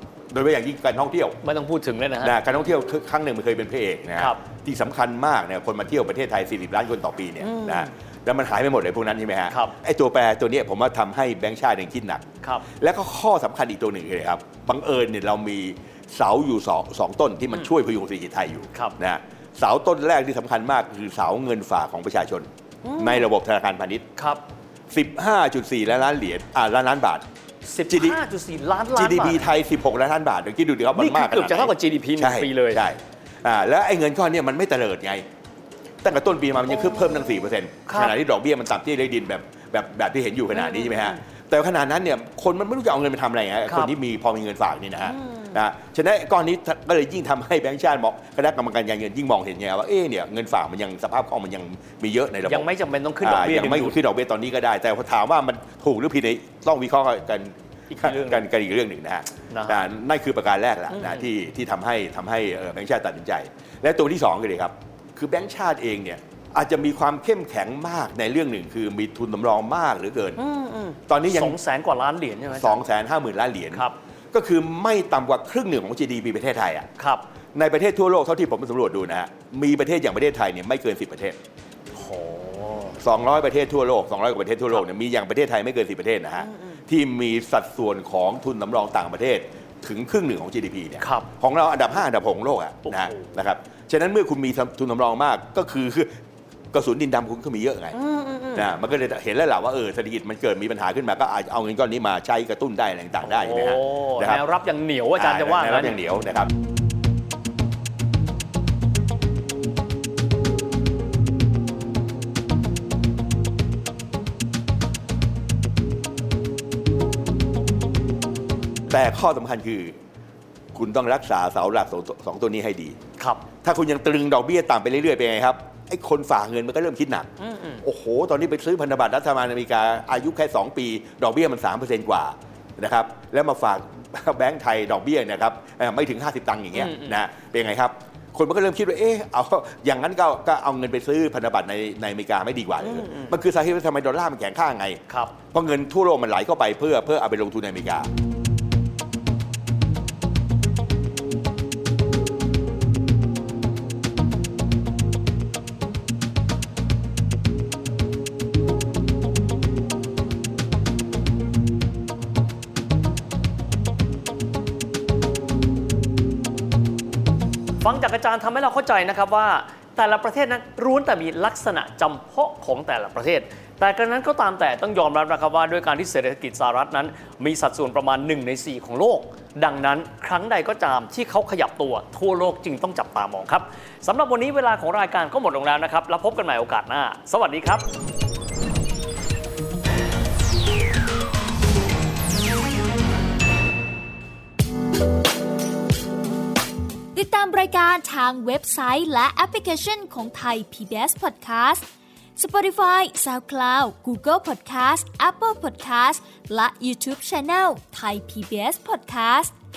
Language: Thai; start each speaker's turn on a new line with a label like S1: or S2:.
S1: โดยเฉพาะอย่างยิ่งการท่องเที่ยว
S2: ไม่ต้องพูดถึงเลยนะฮะ
S1: นะการท่องเที่ยวครั้งหนึ่งมันเคยเป็นพระเอกนะฮะ
S2: ครับ
S1: ที่สำคัญมากเนี่ยคนมาเที่ยวประเทศไทย 40 ล้านคนต่อปีเนี่ย
S2: อืม
S1: นะฮะแล้วมันหายไปหมดเลยพวกนั้นใช่ไหมฮะ
S2: ครับ
S1: ไอ้ตัวแปรตัวเนี้ยผมว่าทำให้แบงก์ชาติยังคิดหนัก
S2: ครับ
S1: แล้วก็ข้อสำคัญอีกตัวหนึ่งเลยครับบังเอิญเนี่ยเรามีเสาอยู่สองสองต้นที่มันช่วยพยุงเศรษฐกิจไทยอยู่
S2: ครับ
S1: นะฮะเสาต้นแรกที่สำคัญมากคือเสาเงินฝากของประชาชน ในระบบธนาคารพาณิชย์
S2: ครับ
S1: 15.4 ล้านล้านเหรียญอ่าล้านล้านบาท
S2: 15.4 ล้านล้าน
S1: GDP
S2: บาท
S1: ไทย 16 ล้านล้านบาทเดี๋ยวคิดดูดิครับมั
S2: นี่
S1: นมาก
S2: คือเกือบจะเท่ากับ
S1: ขนดไหน
S2: GDP หนึ่ง
S1: ใช่
S2: ปีเลย
S1: ใช่อ่าแล้วไอ้เงินก้อนเนี้มันไม่เตลิดไง ตั้งแต่ต้นปีมามันยังขึ้นเพิ่มตั้ง4เปอร์เซ็นต์
S2: ครับ
S1: ขณะที่ดอกเบี้ยมันต่ำที่ได้ดินแบบแบบแบบที่เห็นอยู่ขนาดนี้ใช่ไหมฮะ แต่ขนาดนั้นเนี่ยคนมันไม่รู้จะเอาเงินไปทำอะไรไง
S2: ครับ
S1: คนที่มีพอมีเงินฝากนี่นะฮะนะฉะนั้นก้อนนี้ก็เลยยิ่งทำให้แบงก์ชาติมองคณะกรรมการการเงินยิ่งมองเห็นไงว่าเอ๊ะเนี่ยเงินฝากมันยังสภาพคล่องมันยังมีเยอะในระบบ
S2: ยังไม่จำเป็นต้องขึ้นดอกเบี้ยา
S1: ยังไม่
S2: ดึงดูด
S1: ขึ้นดอกเบี้ยตอนนี้ก็ได้ แต่พอถามว่ามันถูกหรือผิดเนี่ยต้องวิเคราะห์กัน
S2: อีกเรื่อง
S1: กันกันอีกเรื่องหนึ่งนะฮะ
S2: นะฮะ
S1: อ่านั่นคือประการแรกแหละ
S2: อืม
S1: นะที่ที่ทำให้ทำให้เอ่อแบงก์ชาติตัดสินใจ และตัวที่สองคือเลยครับ คือแบงก์ชาติเองเนี่ย อาจจะมีความเข้มแข็งมากในเรื่องหนึ่งคือมีทุนสำรองมากเหลือเกิน ตอนนี้ยัง
S2: สองแสนกว่าล้านเหรียญใช่ไหม
S1: 2องแสนห้าหมื่นล้านเหรียญ
S2: ครับ
S1: ก็คือไม่ต่ำกว่าครึ่งหนึ่งของ GDP ประเทศไทยอะ
S2: ครับ
S1: ในประเทศทั่วโลกเท่าที่ผมไปสำรวจดูนะฮะมีประเทศอย่างประเทศไทยเนี่ยไม่เกิน 10 ประเทศ
S2: โอ้โห
S1: 200 ประเทศทั่วโลก 200 กว่าประเทศทั่วโลกเนี่ยมีอย่างประเทศไทยไม่เกิน 10 ประเทศนะฮะที่มีสัดส่วนของทุนสำรองต่างประเทศถึงครึ่งหนึ่งของ GDP เนี่ย
S2: ครับ
S1: ของเราอันดับ 5 อันดับ6ของโลกอะ
S2: โอ้โห
S1: นะนะครับฉะนั้นเมื่อคุณมีทุนสำรองมากก็คือคือ กระสุนดินดำคุณก็มีเยอะไงนะมันก็เลยเห็นแล้วแหละว่าเออเศรษฐกิจมันเกิดมีปัญหาขึ้นมาก็อาจจะเอาเงินก้อนนี้มาใช้กระตุ้นได้อะไรต่างๆได้ใช่ไหมฮะ
S2: โอ้
S1: นะครั
S2: แนวรับอย่างเหนียวอาจารย์จะว่า
S1: ในรับอย่างเหนียวนะครับแต่ข้อสำคัญคือ คุณต้องรักษาเสาหลักสองตัวสองตัวนี้ให้ดี
S2: ครับ
S1: ถ้าคุณยังตรึงดอกเบี้ยต่ำไปเรื่อยๆเป็นไงครับ ไอ้คนฝากเงินมันก็เริ่มคิดหนัก โอ้โห ตอนนี้ไปซื้อพันธบัตรรัฐบาลอเมริกา อายุแค่ 2 ปี ดอกเบี้ยมัน 3%กว่านะครับ แล้วมาฝากแบงก์ไทยดอกเบี้ยเนะครับเอ่อไม่ถึง 50 ตังค์อย่างเงี้ย
S2: อืมอืม
S1: นะเป็นไงครับ คนมันก็เริ่มคิดว่า เอ๊ะเอา อย่างนั้นก็ก็เอาเงินไปซื้อพันธบัตรในในอเมริกาไม่ดีกว่าเลยมันคือสาเหตุว่าทำไมดอลลาร์มันแข็งค่าไง
S2: ครับ
S1: เพราะเงินทั่วโลกมันไหลเข้าไปเพื่อเพื่อเอาไปลงทุนในอเมริกา
S2: ฟังจากอาจารย์ทำให้เราเข้าใจนะครับว่าแต่ละประเทศนั้นร้วนแต่มีลักษณะจำเพาะของแต่ละประเทศ แต่กระนั้นก็ตามแต่ต้องยอมรับนะครับว่าด้วยการที่เศรษฐกิจสหรัฐนั้น มีสัดส่วนประมาณ 1 ใน 4 ของโลก ดังนั้นครั้งใดก็ตามที่เขาขยับตัวทั่วโลกจึงต้องจับตามองครับสำหรับวันนี้เวลาของรายการก็หมดลงแล้วนะครับ แล้วพบกันใหม่โอกาสหน้า สวัสดีครับ
S3: ติดตามรายการทางเว็บไซต์และแอปพลิเคชันของไทย PBS Podcast Spotify SoundCloud Google Podcast Apple Podcast และ YouTube Channel Thai PBS Podcast